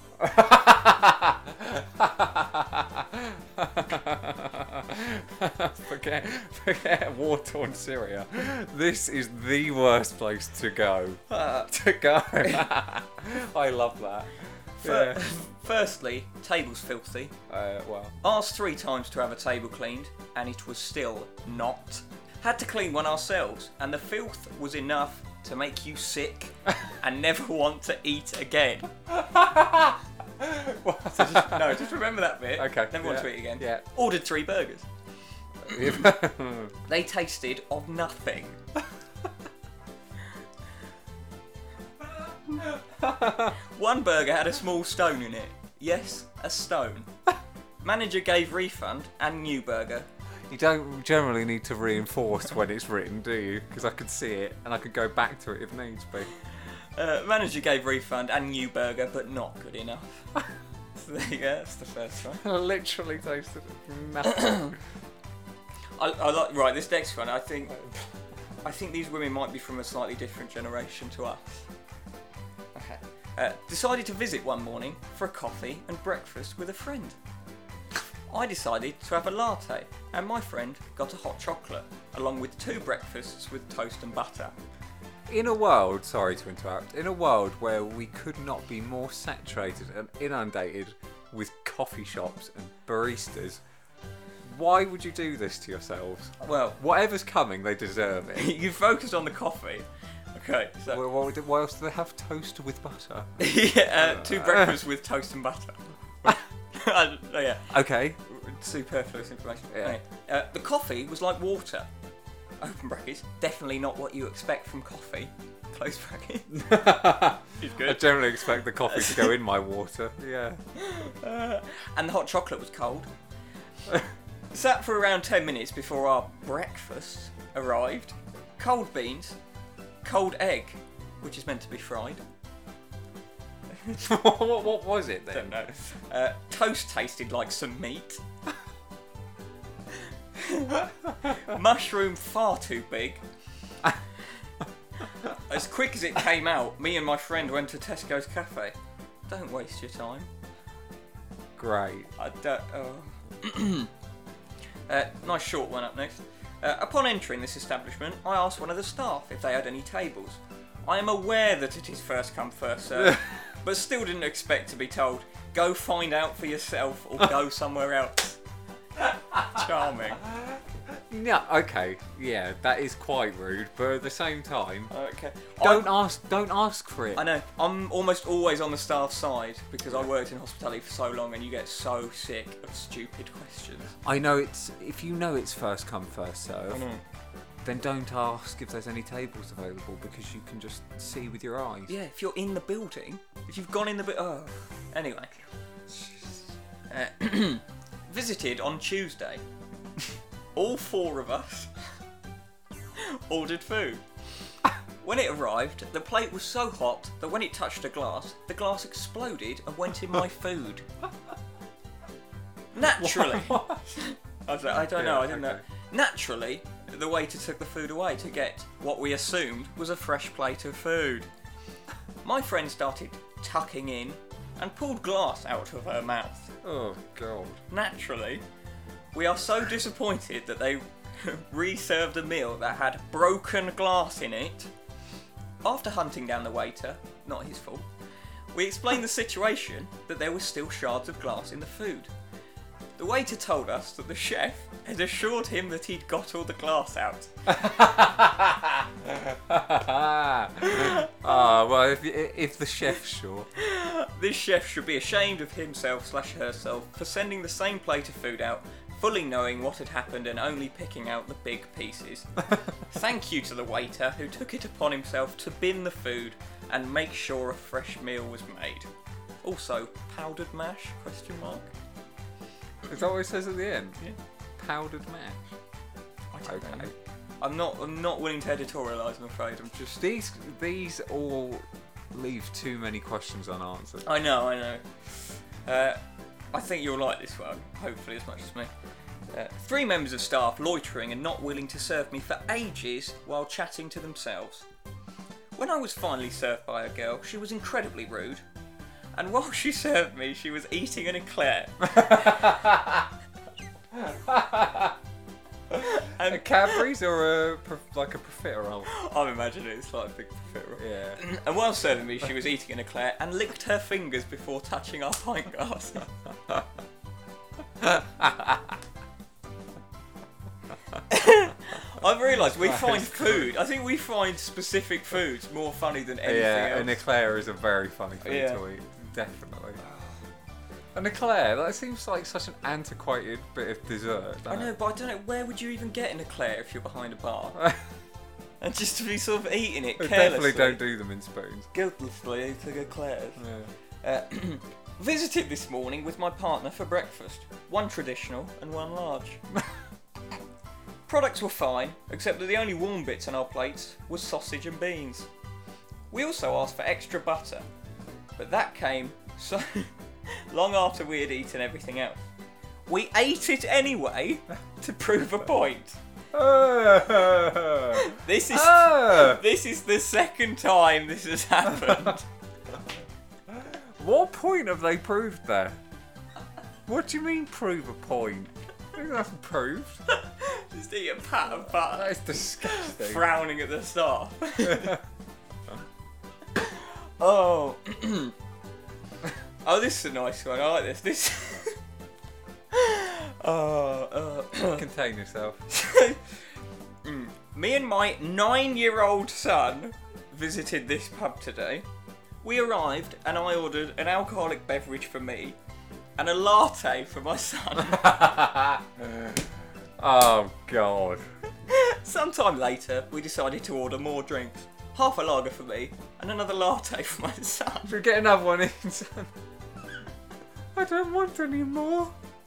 forget, forget war torn Syria. This is the worst place to go. to go. I love that. Fir- Yeah. Firstly, table's filthy. Uh, well, Asked three times to have a table cleaned, and it was still not. Had to clean one ourselves, and the filth was enough to make you sick and never want to eat again. So Uh, just- no, just remember that bit. Okay, Never want to yeah, eat again. yeah. Ordered three burgers. They tasted of nothing. One burger had a small stone in it. Yes, a stone. Manager gave refund and new burger. you don't generally need to reinforce when it's written, do you? Because I could see it and I could go back to it if needs be. Uh, manager gave refund and new burger, but not good enough. so there you go, that's the first one. I literally tasted nothing. I, I like right this next one. I think I think these women might be from a slightly different generation to us. Okay. Uh, decided to visit one morning for a coffee and breakfast with a friend. I decided to have a latte, and my friend got a hot chocolate along with two breakfasts with toast and butter. in a world, sorry to interrupt, in a world where we could not be more saturated and inundated with coffee shops and baristas, why would you do this to yourselves? Well, Whatever's coming, they deserve it. you focused on the coffee. Okay, so Wha- what, would- what else do they have? Toast with butter. yeah, uh, two breakfasts with toast and butter. oh, yeah, Okay. superfluous information. Yeah. Anyway, uh, the coffee was like water. Open brackets. Definitely not what you expect from coffee. Close bracket. It's I generally expect the coffee to go in my water. Yeah. and the hot chocolate was cold. Sat for around 10 minutes before our breakfast arrived. Cold beans, cold egg, which is meant to be fried. what, what was it Don't then? know. Uh, toast tasted like some meat. Mushroom far too big. as quick as it came out, me and my friend went to Tesco's cafe. Don't waste your time. Great. I don't. Oh. uh, nice short one up next. Uh, upon entering this establishment, I asked one of the staff if they had any tables. I am aware that it is first come first served, but still didn't expect to be told, "Go find out for yourself or go somewhere else." Charming. No, okay. Yeah, that is quite rude, but at the same time, Okay. don't ask. Don't ask for it. I know. I'm almost always on the staff side because I worked in hospitality for so long, and you get so sick of stupid questions. I know it's if you know it's first come first serve, then don't ask if there's any tables available because you can just see with your eyes. Yeah, if you're in the building, if you've gone in the bu- oh. Anyway, Uh, visited on Tuesday. All four of us ordered food. When it arrived, the plate was so hot that when it touched a glass, the glass exploded and went in my food. Naturally. I, was like, I don't know, I didn't know. Okay. Naturally, the waiter took the food away to get what we assumed was a fresh plate of food. My friend started tucking in and pulled glass out of her mouth. Oh god. Naturally, we are so disappointed that they reserved a meal that had broken glass in it. After hunting down the waiter, not his fault, we explained the situation that there were still shards of glass in the food. The waiter told us that the chef had assured him that he'd got all the glass out. Ah, Ah, well, if, if the chef sure. This chef should be ashamed of himself slash herself for sending the same plate of food out, fully knowing what had happened and only picking out the big pieces. Thank you to the waiter who took it upon himself to bin the food and make sure a fresh meal was made. Also, powdered mash? Question mark. Is that what it says at the end? Powdered mash. Okay. I'm not. I'm not willing to editorialise. I'm afraid. I'm just. These these all leave too many questions unanswered. I know, I know. Uh, I think you'll like this one, hopefully, as much as me. Uh, three members of staff loitering and not willing to serve me for ages while chatting to themselves. When I was finally served by a girl, she was incredibly rude. And while she served me, she was eating an eclair. A Cadbury's or a prof- like a profiterole? I'm imagining it's like a big profiterole. Yeah. And while serving me, she was eating an eclair and licked her fingers before touching our pint glass. I've realised we find food. I think we find specific foods more funny than anything Yeah, else. an eclair is a very funny food Yeah. to eat. Definitely. An eclair, that seems like such an antiquated bit of dessert. I doesn't know, it? but I don't know where would you even get an eclair if you're behind a bar and just to be sort of eating it They carelessly. definitely don't do them in spoons. guiltlessly eating eclairs. Yeah. Uh, visited this morning with my partner for breakfast. One traditional and one large. Products were fine, except that the only warm bits on our plates was sausage and beans. We also asked for extra butter, but that came so long after we had eaten everything else. We ate it anyway to prove a point. Oh, This is oh. this is the second time this has happened. What point have they proved there? What do you mean prove a point? There's nothing proved. Just eat a pat of butter. That is disgusting. frowning at the staff. oh. oh, this is a nice one. I like this. This. oh, uh, Contain yourself. Mm. Me and my nine year old son visited this pub today. We arrived and I ordered an alcoholic beverage for me and a latte for my son. Oh god. Sometime later, we decided to order more drinks. Half a lager for me and another latte for my son. Should we get another one in, son? I don't want any more.